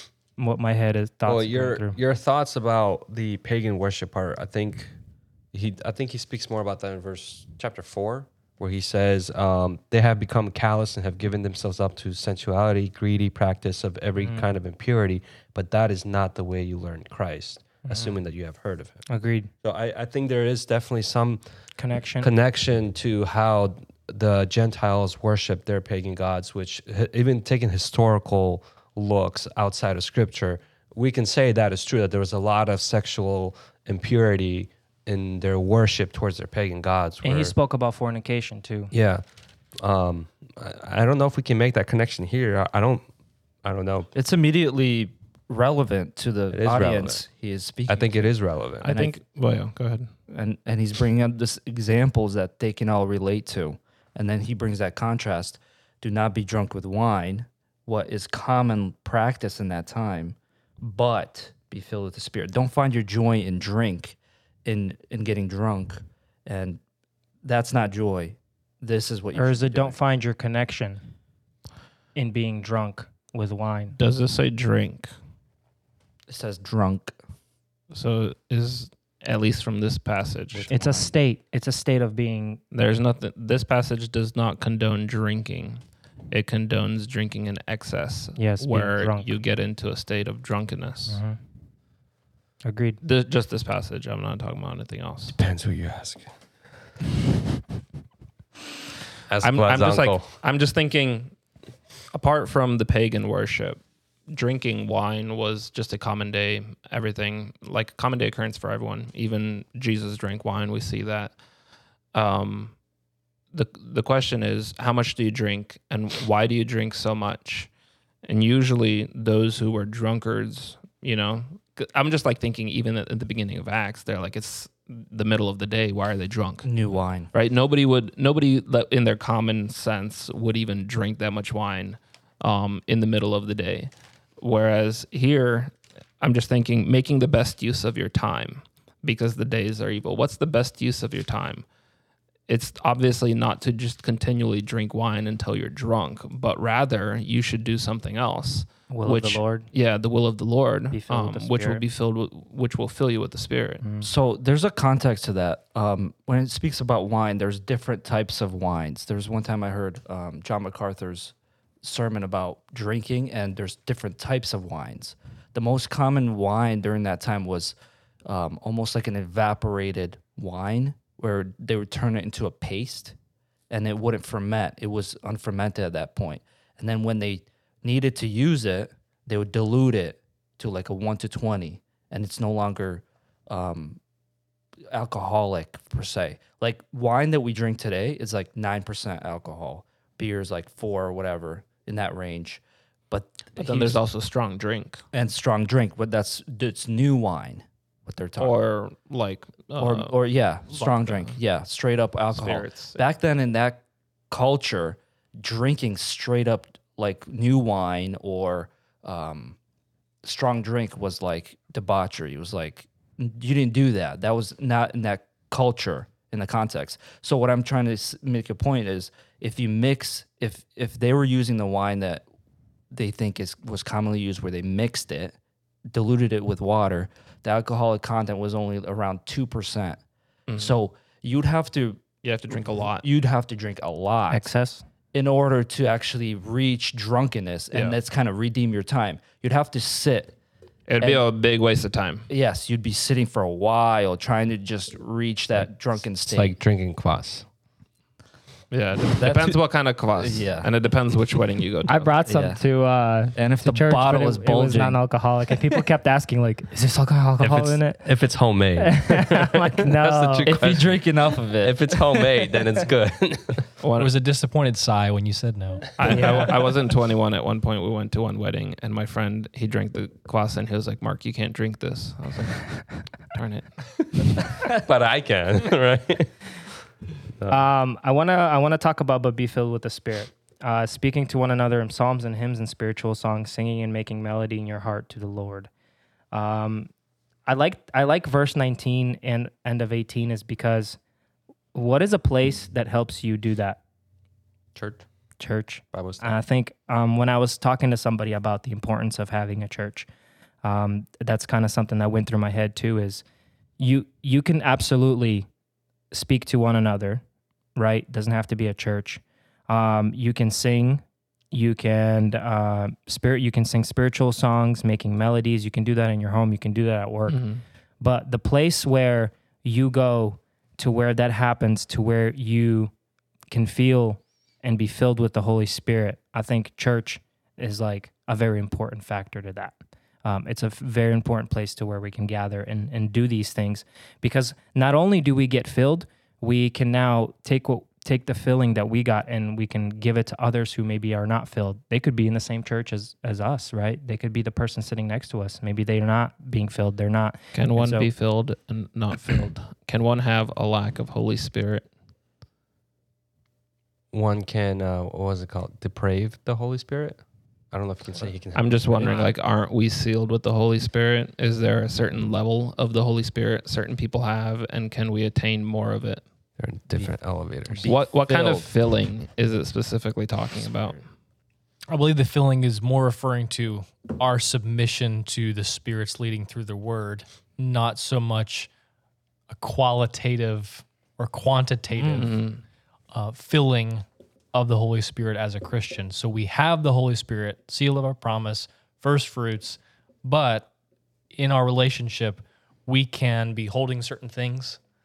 what my head is. Thoughts well your your thoughts about the pagan worship part i think he i think he speaks more about that in verse chapter 4 where he says um, they have become callous and have given themselves up to sensuality greedy practice of every Mm-hmm. kind of impurity but that is not the way you learn christ Mm-hmm. assuming that you have heard of him Agreed. so I, I think there is definitely some Connection. connection to how the Gentiles worship their pagan gods, which even taking historical looks outside of scripture, we can say that is true that there was a lot of sexual impurity in their worship towards their pagan gods. and where- he spoke about fornication too. yeah. Um, I, I don't know if we can make that connection here. I, I don't I don't know. It's immediately relevant to the It is audience relevant. he is speaking. I think it is relevant. I And I think. well, yeah. Go ahead. and and he's bringing up this examples that they can all relate to and then he brings that contrast do not be drunk with wine what is common practice in that time but be filled with the spirit don't find your joy in drink in in getting drunk and that's not joy this is what you Or is be it don't find your connection in being drunk with wine? Does this say drink? It says drunk So is at least from this passage. It's a state. It's a state of being. There's nothing. This passage does not condone drinking. It condones drinking in excess. Yes, being where drunk. you get into a state of drunkenness. Mhm. Agreed. This, just this passage. I'm not talking about anything else. Depends who you ask. Ask I'm, I'm just like. I'm just thinking. Apart from the pagan worship, drinking wine was just a common day. Everything like a common day occurrence for everyone. Even Jesus drank wine. We see that. Um, the the question is, how much do you drink, and why do you drink so much? And usually, those who were drunkards, you know I'm just like thinking, even at, at the beginning of Acts, they're like, it's the middle of the day. Why are they drunk? new wine right? Nobody would, nobody in their common sense would even drink that much wine um, in the middle of the day. Whereas here, I'm just thinking making the best use of your time because the days are evil. What's the best use of your time? It's obviously not to just continually drink wine until you're drunk, but rather you should do something else. Will of the Lord. Yeah, the will of the Lord, Be filled with um, the which will be filled with, which will fill you with the Spirit. So there's a context to that. Um, when it speaks about wine, there's different types of wines. There's one time I heard um, John MacArthur's sermon about drinking, and there's different types of wines. The most common wine during that time was um, almost like an evaporated wine, where they would turn it into a paste, and it wouldn't ferment. It was unfermented at that point. And then when they needed to use it, they would dilute it to like a one to twenty, and it's no longer um, alcoholic per se. Like wine that we drink today is like nine percent alcohol. Beer is like four or whatever in that range. But, But then there's also strong drink and strong drink, but that's it's new wine. What they're talking or like uh, or or yeah, strong vodka. drink. Yeah, straight up alcohol. spirits. Back then in that culture, drinking straight up like new wine or um, strong drink was like debauchery. It was like you didn't do that. That was not in that culture in the context. So what I'm trying to make a point is if you mix if if they were using the wine that they think is was commonly used where they mixed it, diluted it with water, the alcoholic content was only around 2%. percent mm-hmm. So you'd have to You have to drink a lot. you'd have to drink a lot Excess. in order to actually reach drunkenness and Yeah. that's kind of redeem your time. You'd have to sit. It'd be a big waste of time. Yes, you'd be sitting for a while trying to just reach that drunken state. It's like drinking kvass. Yeah, it depends what kind of kvass. Yeah. and it depends which wedding you go to. I brought some Yeah. to uh, and if to the church, bottle but was it, it was bulging, non-alcoholic, and people kept asking like, "Is this alcohol, If it's, in it?" if it's homemade. I'm like, no. That's the trick if you drink enough of it, if it's homemade, then it's good. It was a disappointed sigh when you said no. I, I, I wasn't 21 at one point. We went to one wedding, and my friend he drank the kvass, and he was like, "Mark, you can't drink this." I was like, "Darn it!" but I can, right? Um, I wanna I wanna talk about but be filled with the Spirit. Uh, speaking to one another in psalms and hymns and spiritual songs, singing and making melody in your heart to the Lord. Um, I like I like verse 19 and end of 18 is because what is a place that helps you do that? Church. Church. Bible And I think um, when I was talking to somebody about the importance of having a church, um, that's kind of something that went through my head too. Is you you can absolutely speak to one another, right? Doesn't have to be a church. Um, you can sing, you can uh, spirit, you can sing spiritual songs, making melodies. You can do that in your home. You can do that at work. But the place where you go to where that happens, to where you can feel and be filled with the Holy Spirit, I think church is like a very important factor to that. Um, it's a very important place to where we can gather and, and do these things because not only do we get filled, we can now take what take the filling that we got and we can give it to others who maybe are not filled. They could be in the same church as as us, right? They could be the person sitting next to us. Maybe they're not being filled. They're not. Can one so- be filled and not filled? Can one have a lack of Holy Spirit? One can, uh, what was it called? Deprave the Holy Spirit? I don't know if you can say he can. I'm just wondering, like, aren't we sealed with the Holy Spirit? Is there a certain level of the Holy Spirit certain people have, and can we attain more of it? They're in different elevators. Be what what kind of filling is it specifically talking about? I believe the filling is more referring to our submission to the Spirit's leading through the Word, not so much a qualitative or quantitative Mm. uh, filling of the Holy Spirit as a Christian. So we have the Holy Spirit, seal of our promise, first fruits, but in our relationship, we can be holding certain things